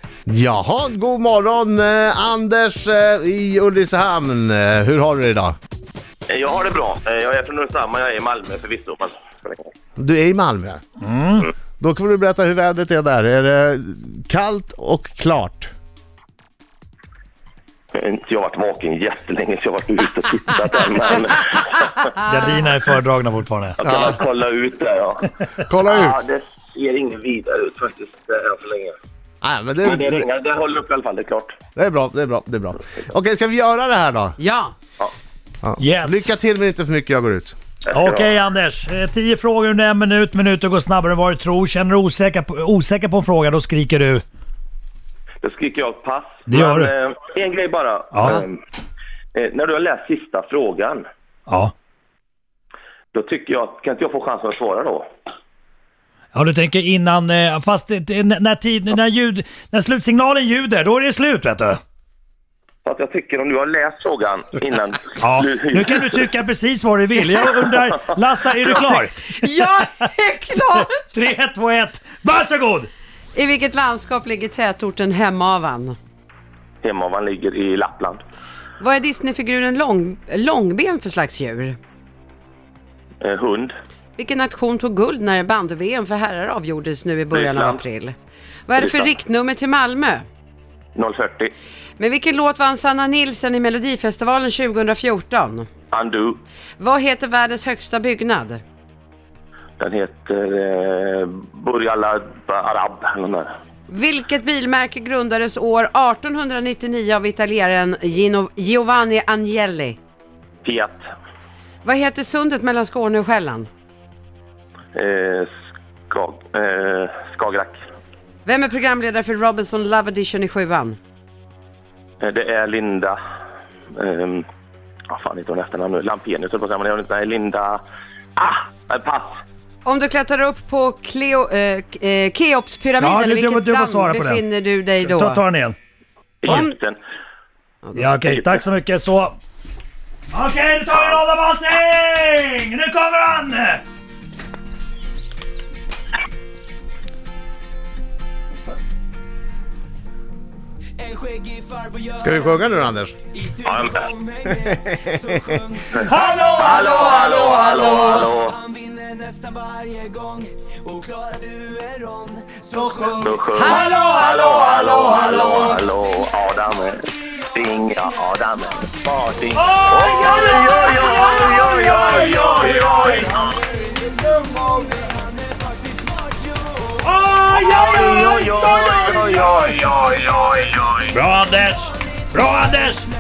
Jaha, god morgon eh, Anders eh, i Ulricehamn. Eh, hur har du det idag? Eh, Jag har det bra. Eh, Jag är från Ulricehamn men jag är i Malmö förvisso. Men... Du är i Malmö. Då kan du berätta hur vädret är där. Är det kallt och klart? Eh, Inte jag har varit vaken jättelänge så jag har varit ute och tittat än. Men Gardinerna är fördragna fortfarande. jag kan väl kolla ut där ja. Kolla ja ut! det ser ingen vidare ut faktiskt eh, än så länge. Nej, men Men det det, regnar. Det håller upp i alla fall, det är klart. det är bra, det är bra, det är bra. Okej, ska vi göra det här då? Ja. Ja. Yes. Lycka till men inte för mycket, jag går ut. Okej Anders, Eh, tio frågor under en minut. Minuter går snabbare än vad du tror. Känner du osäker på, osäker på en fråga, då skriker du. Då skriker jag pass. Det gör men, eh, en grej bara. Ja. Eh, eh, när du har läst sista frågan, Ja. då tycker jag, kan inte jag få chansen att svara då? Ja, du tänker innan... eh, Fast det- det- när, tid, när, ljud, när slutsignalen ljuder, då är det slut vet du. För att jag tycker om du har läst frågan innan... Ja. Nu kan du tycka precis vad du vill. Jag undrar, Lasse, är du klar? Jag är klar! 3, 2, 1, varsågod! I vilket landskap ligger tätorten Hemavan? Hemavan ligger i Lappland. Vad är Disneyfiguren lång, Långben för slags djur? Eh, hund. Vilken nation tog guld när bandy-VM för herrar avgjordes nu i början av Ryssland. april? Vad är det för Ryssland. riktnummer till Malmö? 040. Med vilken låt vann Sanna Nilsson i Melodifestivalen 2014? Undo. Vad heter världens högsta byggnad? Den heter eh, Burjala Arab. eller nåt där. Vilket bilmärke grundades år 1899 av italienaren Gino- Giovanni Agnelli? Fiat. Vad heter sundet mellan Skåne och Själland? Eh, Skag, eh, Skagerrak. Vem är programledare för Robinson Love Edition i sjuan? Eh, det är Linda... Eh, vad fan heter hon i efternamn nu? Lampenius höll på att säga, men det är hon inte. Nej, Linda... Ah! eh, Pass! Om du klättrar upp på Cleo, eh, K- eh, Keopspyramiden, Ja, nu- i du- vilket du får svara land på den. befinner du dig då? Ta, ta den igen. Om- Egypten. Ja, okej. Tack så mycket. Så... Okej, nu tar vi en Adam Alsing! Nu kommer han! Ska vi sjunga nu Anders? Ja, men- Hallå! Hallå, hallå, hallå, hallå! Han vinner nästan varje gång och klarar du en rond så Då sjöng- Hallå, hallå, hallå, hallå, hallå! Adam, eh, ring ja, Adam. Party. Oj, oj, oj, oj, oj, oj, oj, oj, oj! Oj, oj, oj, Bra Anders! Bra Anders!